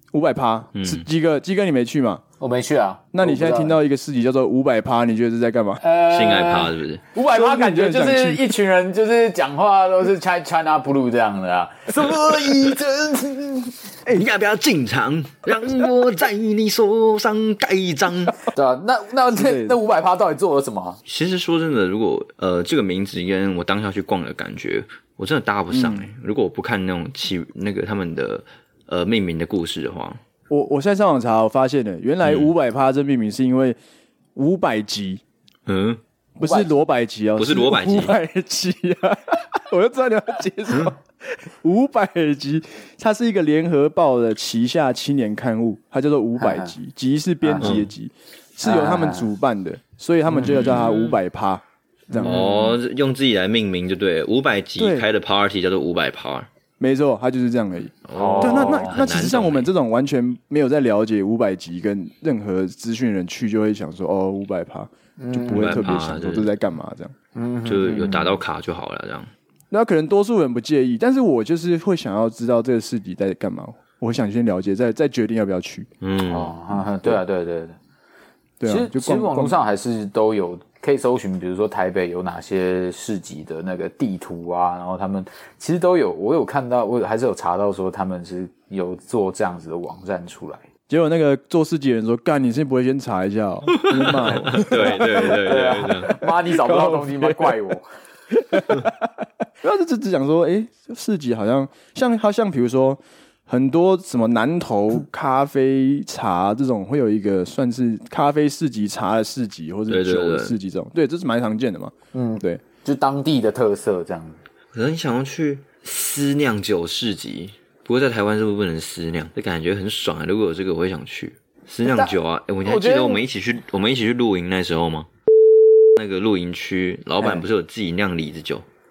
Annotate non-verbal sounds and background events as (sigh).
五百趴，是鸡哥，鸡哥你没去嘛？我没去啊。那你现在听我到一个市集叫做五百趴，你觉得是在干嘛？不知道性爱趴是不是？五百趴，啊感觉就说不定就很想是去一群人，就是讲话都是 China China Blue 这样的啊。什么一针？哎你要不要进 (laughs) 场？让我在你手上盖章。对啊，那那类那的那五百趴到底做了什么啊？其实说真的，如果呃这个名字跟我当下去逛的感觉，我真的搭不上哎、如果我不看那种起那个他们的呃命名的故事的话，我我现在上网查，我发现了，原来五百趴这命名是因为五百集，嗯，不是罗百吉哦，不是罗百吉五百集 (laughs) 啊！我就知道你要接什嗯么。五百集，它是一个联合报的旗下青年刊物，它叫做五百集，集是啊编辑的嗯集，是由他们主办的，所以他们就要叫它五百趴。这样，嗯哦，用自己来命名就对了。五百集对开的 party 叫做五百 par。没错，它就是这样而已。哦对，那那很那难其实像我们懂欸这种完全没有在了解五百集跟任何资讯的人去，就会想说哦，五百趴嗯就不会特别想500%说对这在干嘛这样。欸就有打到卡就好了，这样。那可能多数人不介意，但是我就是会想要知道这个市集在干嘛，我想先了解，再再决定要不要去。嗯，哦，哈哈对啊，对对对。对其啊实，就其实逛网络逛。上还是都有可以搜寻，比如说台北有哪些市集的那个地图啊，然后他们其实都有，我有看到，我有还是有查到说他们是有做这样子的网站 (laughs) 出来。结果那个做市集的人说：“干，你是不会先查一下 (laughs) 哦？”你骂我。嗯对对对对对这样妈，你找不到东西吗？怪我。不要就只只讲说，诶，这市集好像像它像比如说很多什么南投咖啡茶这种，会有一个算是咖啡市集、茶的市集或者对对酒的对市集这种，对，这是蛮常见的嘛。嗯，对，就当地的特色这样子。可能想要去私酿酒市集，不过在台湾是不是不能私酿？这感觉很爽啊！如果有这个，我会想去私酿酒啊！哎、我你还我觉记得得我们一起去我们一起去露营那时候吗？那个露营区老板不是有自己酿李子酒，